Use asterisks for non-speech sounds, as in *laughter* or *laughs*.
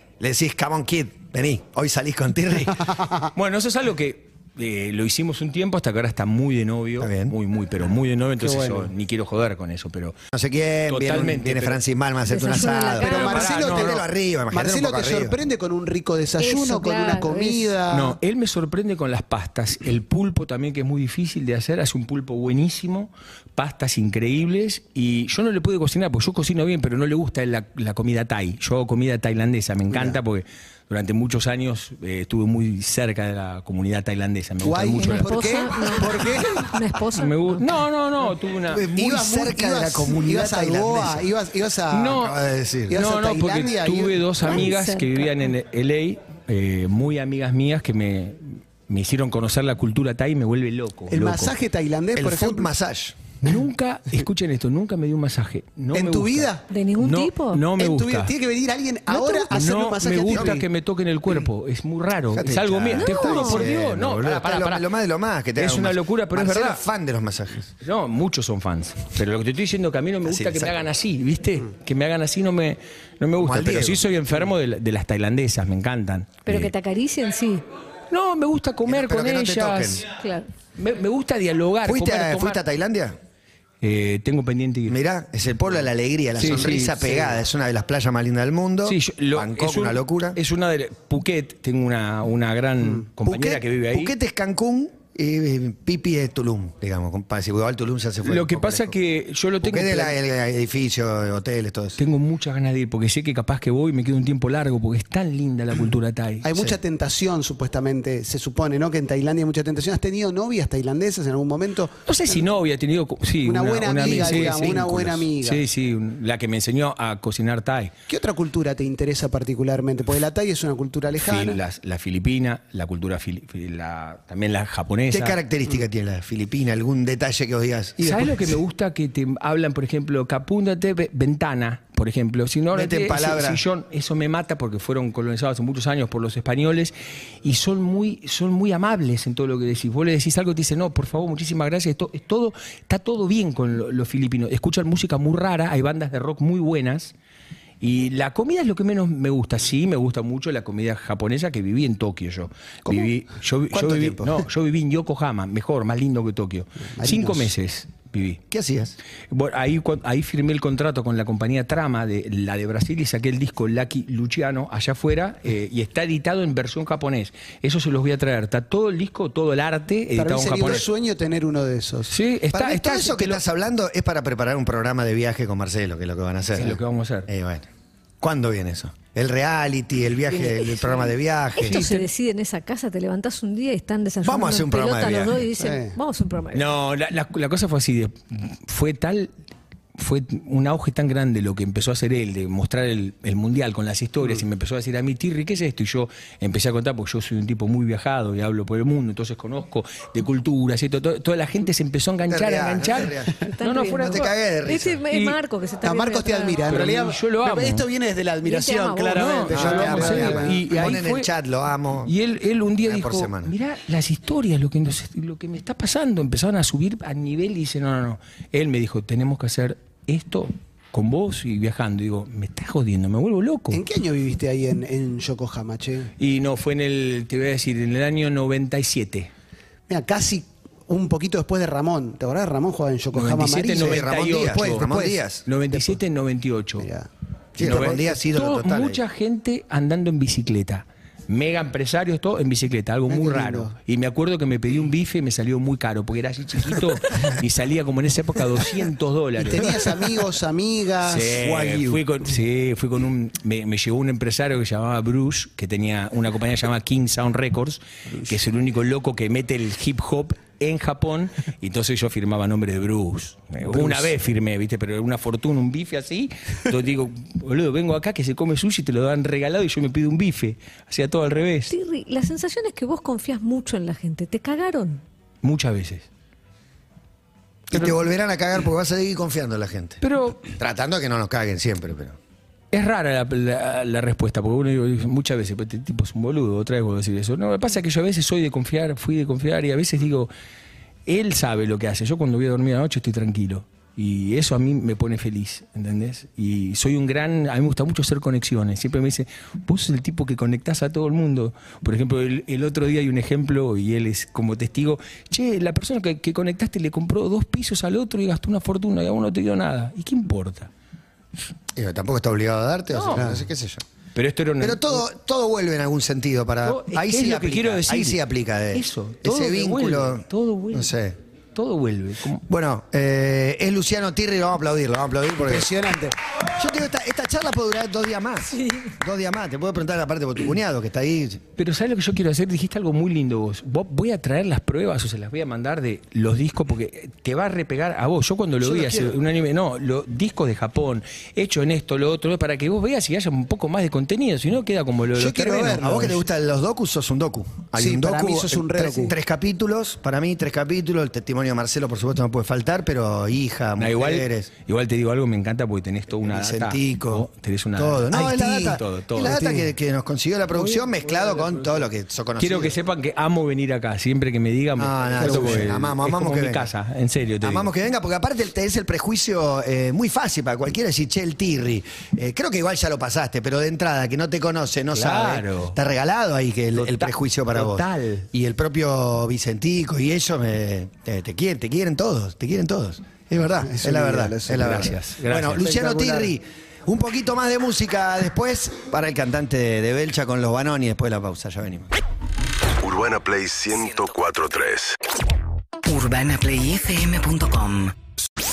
Le decís, come on, kid, vení, hoy salís con *laughs* Tirri. Ah. Bueno, eso es algo que eh, lo hicimos un tiempo hasta que ahora está muy de novio. Está bien. Muy, muy, pero muy de novio. Entonces bueno. yo ni quiero joder con eso, pero. No sé quién, viene, un- Totalmente, viene pero- Francis Malma a hacerte un Desayuno en la asado. cama. Pero Pero Marcelo, pará, te, no, no, arriba, imagínate Marcelo un te poco arriba. sorprende con un rico desayuno, Eso, con claro, una eso. comida. No, él me sorprende con las pastas. El pulpo también, que es muy difícil de hacer, hace un pulpo buenísimo, pastas increíbles. Y yo no le pude cocinar, porque yo cocino bien, pero no le gusta la, la comida thai. Yo hago comida tailandesa, me encanta, porque durante muchos años eh, estuve muy cerca de la comunidad tailandesa. Me gusta Guay, mucho ¿Una la- ¿Por qué? esposa? No. ¿Por qué? ¿Una esposa? Me gu- No, no, no, tuve una. Muy cerca de la comunidad ibas a Goa, tailandesa. ibas, ibas a No. Acaba de decir. ibas No, a no, porque Tailandia y- tuve dos Tan amigas que cerca. vivían en LA, eh, muy amigas mías, que me, me hicieron conocer la cultura thai y me vuelve loco. el loco. masaje tailandés, El por food ejemplo. massage. Nunca, escuchen esto, nunca me dio un masaje. No ¿En me tu gusta. vida? ¿De ningún No, tipo? No me En tu gusta. vida, tiene que venir alguien ahora a hacer no un masaje me a ti. gusta que me toquen el cuerpo, es muy raro. Dejate es algo hinchar. mío. Te No. juro por Diciendo, Dios. No, boludo, pará, pará, lo- pará. Lo, más de lo más que te Es hagan un una masaje. locura, pero es Marcelo verdad. fan de los masajes. No, muchos son fans. Pero lo que te estoy diciendo que a mí no me Así, gusta que me exacto. Mm. hagan así, ¿viste? Que me hagan así no me, no me gusta. al Pero Diego. sí soy enfermo de, la- de las tailandesas, me encantan. Pero Eh, que te acaricien, sí. No, me gusta comer Pero con que no te ellas. Claro. me, me gusta dialogar. ¿Fuiste, comer, a, tomar. ¿Fuiste a Tailandia? Eh, tengo pendiente ir. Mirá, es el pueblo de la alegría, la Sí, sonrisa sí, pegada. Es una de las playas más lindas del mundo. Sí, yo- lo- Bangkok, es un- una locura. Mm. Es una de Phuket, tengo una, una gran compañera Phuket- que vive ahí. Phuket es Cancún, eh, Pipi es Tulum, digamos. compa- Si igual Tulum ya se fue. Lo un que poco pasa lejos. que yo lo tengo Phuket es plan- la- E. el edificio, hoteles, todo eso. Tengo muchas ganas de ir porque sé que capaz que voy y me quedo un tiempo largo porque es tan linda la cultura Thai. Hay mucha tentación, supuestamente, se supone, ¿no? Que en Tailandia hay mucha tentación. ¿Has tenido novias tailandesas en algún momento? No sé si novia, he tenido co- sí, Una buena amiga, sí, digamos, una buena amiga. Sí, sí, un- la que me enseñó a cocinar Thai. ¿Qué otra cultura te interesa particularmente? Porque la Thai es una cultura lejana. Fil- las- la, filipina, la cultura fili- fil- la- también la ¿Qué japonesa. característica tiene la Filipina? ¿Algún detalle que os digas? ¿Sabes lo que me gusta? Que te hablan, por ejemplo, capúndate, ve- ventana, por ejemplo. Si no, Meten ese palabra. sillón, eso me mata porque fueron colonizados hace muchos años por los españoles y son muy, son muy amables en todo lo que decís. Vos le decís algo y te dicen, no, por favor, muchísimas gracias. Esto, es todo, está todo bien con lo- los filipinos. Escuchan música muy rara, hay bandas de rock muy buenas. Y la comida es lo que menos me gusta. Sí, me gusta mucho la comida japonesa que viví en Tokio yo. ¿Cómo? Viví, yo, vi- yo ¿Cuánto viví, tiempo? no, yo viví en Yokohama, mejor, más lindo que Tokio. Marinos. Cinco meses viví. ¿Qué hacías? Bueno, ahí, cua- ahí firmé el contrato con la compañía Trama, de, la de Brasil, y saqué el disco Lucky Luciano allá afuera, eh, y está editado en versión japonés. Eso se los voy a traer. Está todo el disco, todo el arte Para editado mí en sería un japonés. sueño tener uno de esos. Sí, está, para mí, está- todo eso que te lo- estás hablando es para preparar un programa de viaje con Marcelo, que es lo que van a hacer. Es lo que vamos a hacer. Eh, bueno. ¿Cuándo viene eso? El reality, el viaje, el programa de viaje. Esto se decide en esa casa, te levantás un día y están desayunando. Vamos a hacer en un programa de pelota los viaje. dos y dicen, Eh. vamos a hacer un programa de viaje. No, la, la- la cosa fue así. de- fue tal. Fue un auge tan grande lo que empezó a hacer él, de mostrar el, el mundial con las historias, y me empezó a decir a mí, Tirri, ¿qué es esto? Y yo empecé a contar, porque yo soy un tipo muy viajado y hablo por el mundo, entonces conozco de culturas, y to- to- toda la gente se empezó a enganchar, reas, a no te enganchar. reas. Están No, no, riendo. fuera de No te joda. cagues de risa. Este es- es Y- Marco que se está A riendo Marcos te atrás. admira, en Pero realidad. yo lo me- amo. Esto viene desde la admiración, vos, claramente. no. Yo Ah, lo te amo, amo, sí. te te amo. amo. Y- y ahí Ponen fue- el chat, lo amo. Y él, él un día Una por dijo, semana. mirá las historias, lo que, nos- lo que me está pasando. Empezaron a subir a nivel y dice, no, no, no. Él me dijo, tenemos que hacer esto con vos y viajando. Y digo, me estás jodiendo, me vuelvo loco. ¿En qué año viviste ahí en, en Yokohama, che? Y no, fue en el, te voy a decir, en el año 97. Mira, casi un poquito después de Ramón. ¿Te acordás? Ramón jugaba en Yokohama 97, Sí, Marino. Ramón 98. Díaz. Después, Ramón después. Díaz. 97, 98. Mirá. Sí, Ramón Díaz, ídolo Todo- eh. total. ahí. Mucha gente andando en bicicleta. Mega empresarios, todo en bicicleta, algo Mirá muy qué raro. lindo. Y me acuerdo que me pedí un bife y me salió muy caro, porque era así chiquito *laughs* y salía como en esa época 200 ¿Y dólares. tenías amigos, amigas? Sí, fui con, sí, fui con un. Me, me llevó un empresario que se llamaba Bruce, que tenía una compañía llamada King Sound Records, que es el único loco que mete el hip hop en Japón. Y entonces yo firmaba nombre de Bruce. Eh, Una vez firmé, ¿viste? Pero era una fortuna, un bife así. Entonces digo, boludo, vengo acá que se come sushi, te lo dan regalado y yo me pido un bife. Hacía todo al revés. Tirri, la sensación es que vos confías mucho en la gente. Te cagaron. Muchas veces. Y te volverán a cagar porque vas a seguir confiando en la gente. Pero Tratando de que no nos caguen siempre, pero. Es rara la, la- la respuesta, porque uno digo, muchas veces, pero este tipo es un boludo, otra vez vuelvo a decir eso. No, me pasa que yo a veces soy de confiar, fui de confiar y a veces digo, él sabe lo que hace. Yo cuando voy a dormir anoche estoy tranquilo. Y eso a mí me pone feliz, ¿entendés? Y soy un gran, a mí me gusta mucho hacer conexiones. Siempre me dice, vos sos el tipo que conectás a todo el mundo. Por ejemplo, el, el otro día hay un ejemplo y él es como testigo, che, la persona que, que conectaste le compró dos pisos al otro y gastó una fortuna y a uno no te dio nada. ¿Y qué importa? digo, tampoco está obligado a darte, o sea, no sé qué sé yo. Pero esto era una, Pero todo, todo vuelve en algún sentido para. Todo- es ahí que es sí lo que aplica. quiero decir. Ahí sí aplica de- Eso, todo ese que vínculo. vuelve, todo vuelve. No sé. Todo vuelve. como- Bueno, eh, es Luciano Tirri, lo vamos a aplaudir, lo vamos a aplaudir porque. Impresionante. Yo te digo, esta, esta charla puede durar dos días más. Dos días más. Te puedo preguntar aparte por tu cuñado que está ahí. Pero ¿sabes lo que yo quiero hacer? Dijiste algo muy lindo vos. Vos- Voy a traer las pruebas o se las voy a mandar de los discos porque te va a repegar a vos. Yo cuando lo Yo vi lo hace quiero. un anime, no, los discos de Japón, hecho en esto, lo otro, para que vos veas y haya un poco más de contenido, si no queda como lo de Yo los quiero terrenos. verlo. A vos que te gustan los docus, sos un docu. Sí, un para mí sos un re tres, docu. tres capítulos, para mí tres capítulos. El testimonio de Marcelo, por supuesto, no puede faltar, pero hija, No, igual, mujeres. igual te digo algo, me encanta porque tenés toda una data. Vicentico, Vos tenés una todo. data. No, es la Haití, data, todo, todo. es la data que, que nos consiguió la producción mezclado con todo lo que sos conocido. Quiero que sepan que amo venir acá. Siempre que me digan, me- Ah, no, Esto no, porque amamos, es amamos como que mi venga. casa, en serio. Te Amamos digo. que venga, porque aparte el- es el prejuicio eh, muy fácil para cualquiera decir, che, el tirri. Eh, creo que igual ya lo pasaste, pero de entrada, que no te conoce, no Claro. sabe. Está regalado ahí que el, el Total- prejuicio para vos. total. Y el propio Vicentico y ellos me- te, te quieren, te quieren todos, te quieren todos. Es verdad, es, Es la un verdad. ídolo, es es un la ídolo. verdad. Gracias, gracias. Bueno, Luciano Espectacular. Tirri, un poquito más de música después para el cantante de Belcha con los Banoni, después de la pausa, ya venimos. Urbana Play 1043. UrbanaPlayFM.com